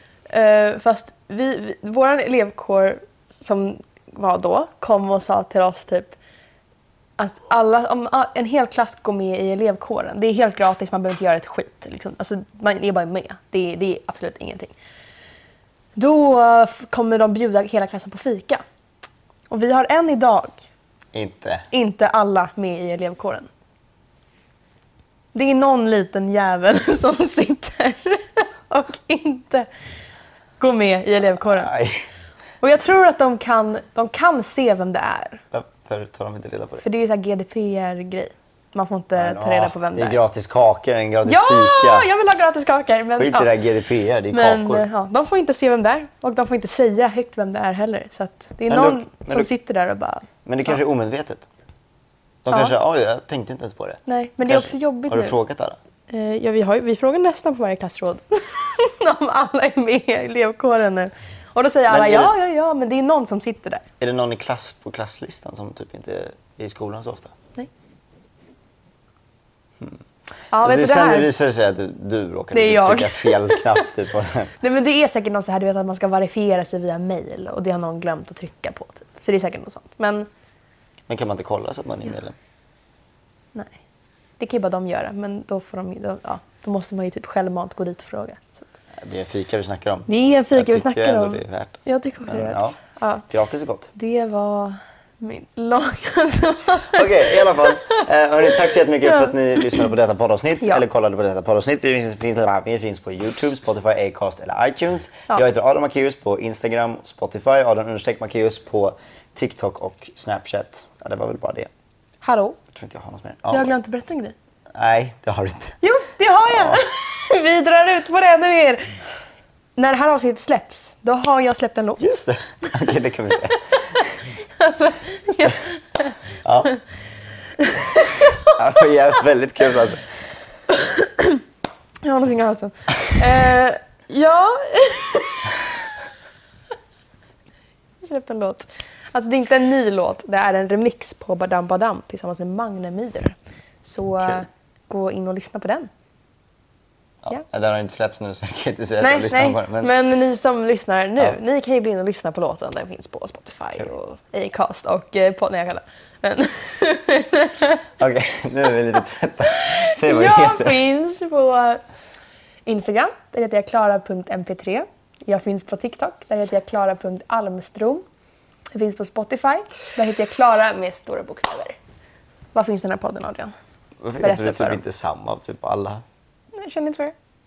Eh, fast vi, vi, vår elevkår som var då kom och sa till oss typ att alla, om a- en hel klass går med i elevkåren. Det är helt gratis, man behöver inte göra ett skit. Liksom. Alltså, man är bara med. Det är, det är absolut ingenting. Då eh, f- kommer de bjuda hela klassen på fika. Och vi har än idag Inte. inte alla med i elevkåren. Det är någon liten jävel som sitter och inte går med i elevkåren. Nej. Och jag tror att de kan, de kan se vem det är. Varför tar de inte reda på det? För det är ju så här GDPR-grej. Man får inte Eh, ta reda på vem det Det är är. gratis kakor, en gratis Ja, fika. jag vill ha gratis kakor! Men, Skit i ja. det här GDPR, det är men kakor. eh, ja, de får inte se vem det är och de får inte säga högt vem det är heller. Så att det är Men någon då- men som då- sitter där och bara... Men det kanske är omedvetet. De Ja. kanske, ja, jag tänkte inte ens på det. Nej, men det är Kanske. också jobbigt Har du nu. frågat alla? Eh, ja, vi, har, ju- vi frågar nästan på varje klassråd om alla är med i elevkåren nu. Och då säger Men alla är ja, det- ja, ja, men det är någon som sitter där. Är det någon i klass på klasslistan som typ inte är i skolan så ofta? Nej. Ja, vet du, det Alltså, sen här... visar det sig att du- du råkade Det är typ jag. trycka fel knapp. Typ, på den. Nej, men det är säkert någon så här, du vet att man ska verifiera sig via mail och det har någon glömt att trycka på. Typ. Så det är säkert något sånt. Men Men kan man inte kolla så att man är medlem? nej, det kan ju bara de göra. Men då, får de, ju- då, ja, då måste man ju typ självmant gå dit och fråga. Så att... Det är en fika vi snackar om. Det är en fika Jag vi tycker snackar ändå om. Det är värt, Jag tycker också det är Men, värt. Ja. Gratis är gott. Det var min långa svar. Okej, i alla fall. Eh, hörni, tack så jättemycket för att ni lyssnade på detta poddavsnitt. Ja. Eller kollade på detta poddavsnitt. Vi finns, finns, vi finns på Youtube, Spotify, Acast eller iTunes. Ja. Jag heter Adam Macéus på Instagram, Spotify, Adam understreck Macéus på TikTok och Snapchat. Ja, det var väl bara det. Jag Hallå? tror inte jag har något mer. Jag Ja. har glömt att berätta en grej. Nej, det har du inte. Jo, det har jag! Vi drar ut på det ännu mer. När det här avsnittet släpps, då har jag släppt en låt. Just det. Okej, det kan vi säga. Ja, Ja, det var jävligt- väldigt kul alltså. Jag har någonting i halsen. Eh, ja... jag släppte en låt. Alltså det är inte en ny låt, det är en remix på Badam Badam tillsammans med Magne Myhr. Så eh, Kul. gå in och lyssna på den. Ja. Ja. Den har inte släppts nu så jag kan inte säga att jag Nej, lyssnar nej. på den. Men... Men, ni som lyssnar nu, Ja. ni kan ju gå in och lyssna på låten. Den finns på Spotify Kul. och Acast och eh, på... Nej, jag kallar. Men... Okej, nu är vi lite trötta. Säg vad du jag heter. finns på Instagram. Där heter jag klara.mp3. Jag finns på TikTok. Där heter jag klara.almstrom. Jag finns på Spotify. Där heter jag Klara med stora bokstäver. Vad finns den här podden, Adrian? Varför Berätta heter du för typ dem. inte samma typ på alla? Jag känner inte för